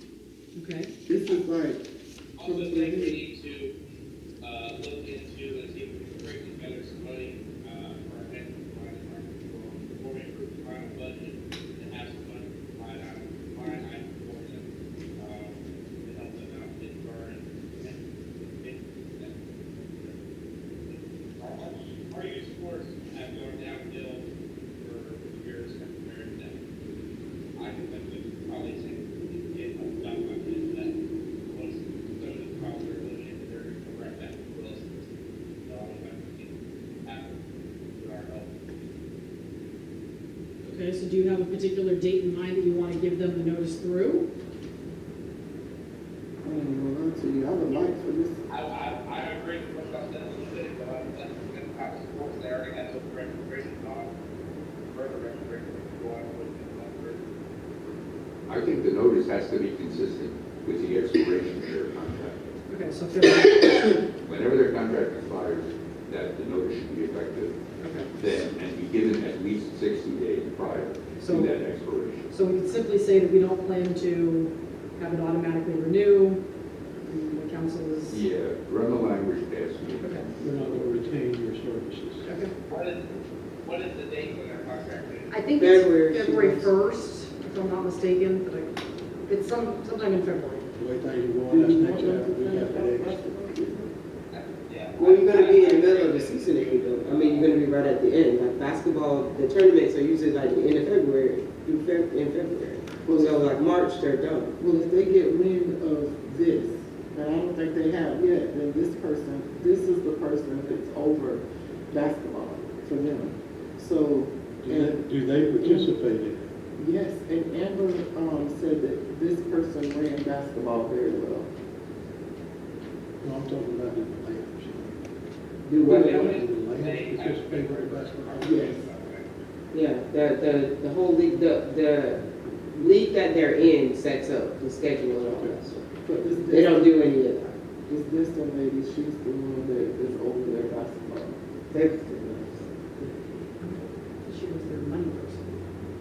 Okay. this is like, Also think we need to, uh, look into and see if we can bring together some money, uh, for our next line item, before we approve the final budget, and have some money for the line item, line item for them, um, to help them out in burn and, and, and Our use force have gone downhill for years compared to that. I think that would probably say, get a lot of money that was thrown in the crowd or eliminated or right back to us. Um, I think after our help. Okay, so do you have a particular date in mind that you want to give them the notice through? I don't know, to you, I would like for this I, I, I agree with what I said a little bit, but I think that power sports, they already had those restoration on, further restoration going with the, I think the notice has to be consistent with the expiration of their contract. Okay, so February. Whenever their contract expires, that the notice should be effective Okay. then and be given at least 60 days prior to So- that expiration. So we could simply say that we don't plan to have it automatically renew, and the council is. Yeah, run the language past me. Okay. We're not gonna retain your services. Okay. What is, what is the date when their contract is? I think it's February, she February wants- first, if I'm not mistaken, but I- it's some, sometime in February. The way things are going, that's Did you next want them time, to we finish have the that next. question? Yeah. Well, you're gonna be in the middle of the season if you don't, I mean, you're gonna be right at the end, like basketball, the tournaments are usually like the end of February, through Feb, in February. Well, so like March, they're done. Well, if they get wind of this, and I don't think they have yet, then this person, this is the person that's over basketball for them. So, Do and, they- do they participate in it? yes, and Amber, um, said that this person ran basketball very well. No, I'm talking about the layers. Do Well, what? yeah. Do the layers participate in basketball? Yes, Yeah, the, the, the whole league, the, the league that they're in sets up the schedule and all that stuff. but this, They don't this, do any of that. this distant lady, she's the one that is over their basketball. They, She was their money person.